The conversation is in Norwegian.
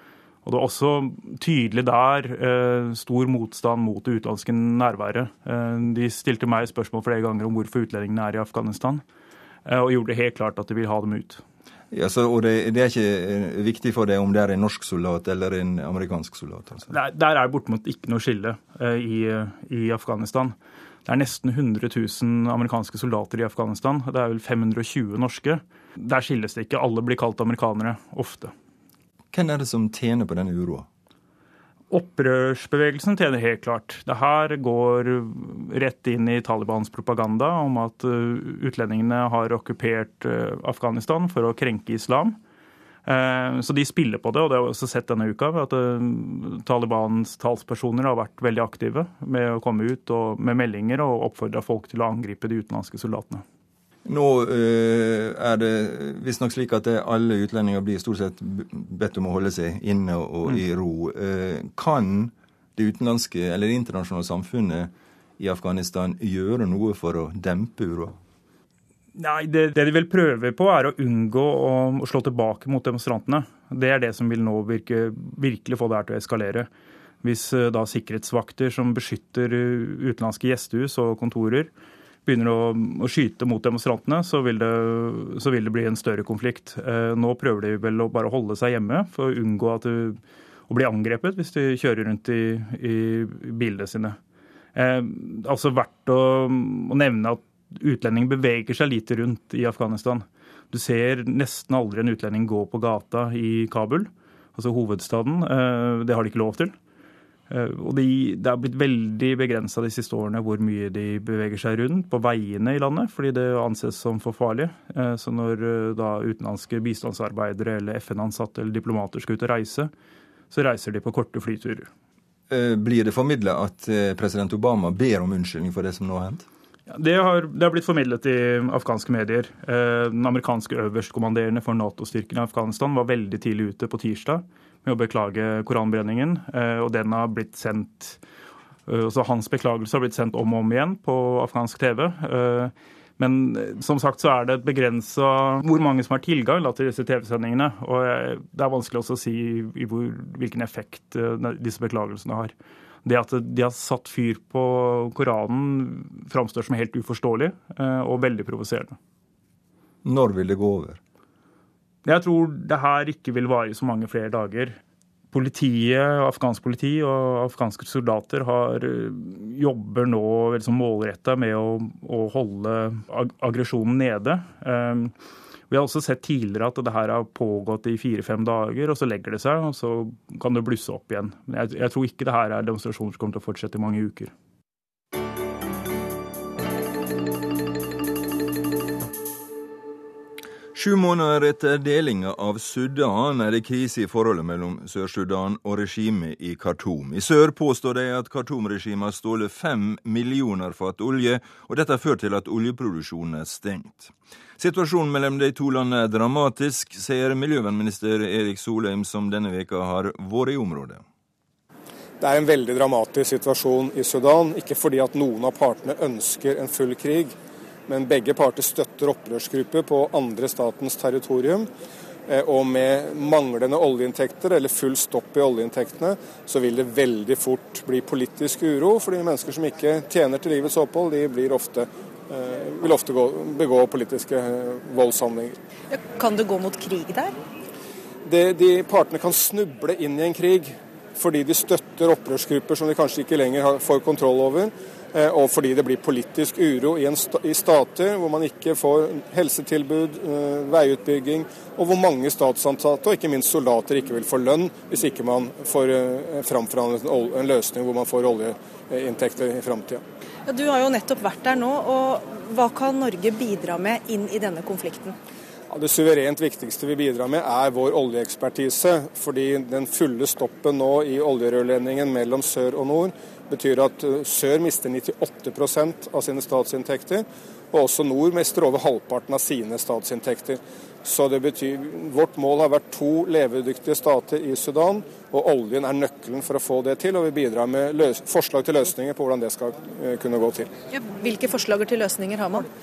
Og Det var også tydelig der eh, stor motstand mot det utenlandske nærværet. Eh, de stilte meg spørsmål flere ganger om hvorfor utlendingene er i Afghanistan, eh, og gjorde det helt klart at de vil ha dem ut. Ja, så, og det, det, er ikke viktig for deg om det er en norsk soldat eller en amerikansk soldat? Altså. Der, der er bortimot ikke noe skille i, i Afghanistan. Det er nesten 100 000 amerikanske soldater i Afghanistan. Det er vel 520 norske. Der skilles det ikke. Alle blir kalt amerikanere, ofte. Hvem er det som tjener på denne uroa? Opprørsbevegelsen tjener helt klart. Det her går rett inn i Talibans propaganda om at utlendingene har okkupert Afghanistan for å krenke islam. Eh, så de spiller på det, og det har vi også sett denne uka. at eh, Talibans talspersoner har vært veldig aktive med å komme ut og, med meldinger og oppfordra folk til å angripe de utenlandske soldatene. Nå uh, er det visstnok slik at alle utlendinger blir stort sett bedt om å holde seg inne og mm. i ro. Uh, kan det utenlandske eller det internasjonale samfunnet i Afghanistan gjøre noe for å dempe uroa? Nei, det, det, de vil prøve på, er å unngå å, å, slå tilbake mot demonstrantene. Det er det som vil nå virke, virkelig få det her til å eskalere. Hvis eh, da sikkerhetsvakter som beskytter eh, utenlandske gjestehus og kontorer, begynner å, å skyte mot demonstrantene, så vil, det, så vil, det, bli en større konflikt. Eh, nå prøver de vel å bare holde seg hjemme for å unngå at du, å bli angrepet hvis de kjører rundt i, i bilene sine. Eh, altså verdt å, å nevne at utlending beveger seg lite rundt i Afghanistan. Du ser nesten aldri en utlending gå på gata i Kabul, altså hovedstaden. Eh, det har de ikke lov til. Eh, og de, Det er blitt veldig begrensa de siste årene hvor mye de beveger seg rundt på veiene i landet, fordi det anses som for farlig. Eh, så når da utenlandske bistandsarbeidere eller FN-ansatte eller diplomater skal ut og reise, så reiser de på korte flyturer. Blir det formidla at president Obama ber om unnskyldning for det som nå har hendt? Det har, det har, blitt formidlet i afghanske medier. Eh, den amerikanske øverstkommanderende for Nato-styrken i Afghanistan var veldig tidlig ute på tirsdag med å beklage koranbrenningen. Eh, og den har blitt sendt eh, Hans beklagelse har blitt sendt om og om igjen på afghansk TV. Men som sagt så er det begrensa hvor mange som har tilgang til disse TV-sendingene. Og det er vanskelig også å si hvor, hvilken effekt disse beklagelsene har. Det at de har satt fyr på Koranen, framstår som helt uforståelig eh, og veldig provoserende. Når vil det gå over? Jeg tror det her ikke vil vare så mange flere dager. Politiet, Afghansk politi og afghanske soldater har, eh, jobber nå liksom målretta med å, å holde ag aggresjonen nede. Um, vi har også sett tidligere at det her har pågått i fire-fem dager, og så legger det seg, og så kan det blusse opp igjen. Men jeg, jeg tror ikke det her er demonstrasjoner som kommer til å fortsette i mange uker. Sju måneder etter delinga av Sudan er det krise i forholdet mellom Sør-Sudan og regimet i Khartoum. I sør påstår de at Khartoum-regimet har stjålet fem millioner fat olje, og dette har ført til at oljeproduksjonen er stengt. Situasjonen mellom de to landene er dramatisk, sier miljøvernminister Erik Solheim, som denne veka har vært i området. Det er en veldig dramatisk situasjon i Sudan, ikke fordi at noen av partene ønsker en full krig, men begge parter støtter opprørsgrupper på andre statens territorium. Eh, og med manglende oljeinntekter eller full stopp i oljeinntektene, så vil det veldig fort bli politisk uro. fordi mennesker som ikke tjener til livets opphold, de ofte, eh, vil ofte gå, begå politiske eh, voldshandlinger. Kan det gå mot krig der? Det, de partene kan snuble inn i en krig fordi de støtter opprørsgrupper som de kanskje ikke lenger får kontroll over. Eh, og fordi det blir politisk uro i, sta i stater hvor man ikke får helsetilbud, uh, veiutbygging, og hvor mange statsansatte og ikke minst soldater ikke vil få lønn hvis ikke man får uh, framforhandlet en, løsning hvor man får oljeinntekter i framtida. Ja, du har jo nettopp vært der nå, og hva kan Norge bidra med inn i denne konflikten? Ja, det suverent viktigste vi bidrar med er vår oljeekspertise. Fordi den fulle stoppen nå i oljerørledningen mellom sør og nord betyr at eh, sør mister 98% av sine statsinntekter, og også nord mister over halvparten av sine statsinntekter. Så det betyr, Vårt mål har vært to levedyktige stater i Sudan, og oljen er nøkkelen for å få det til. Og vi bidrar med forslag til løsninger på hvordan det skal eh, kunne gå til. Ja, hvilke forslag til løsninger har man?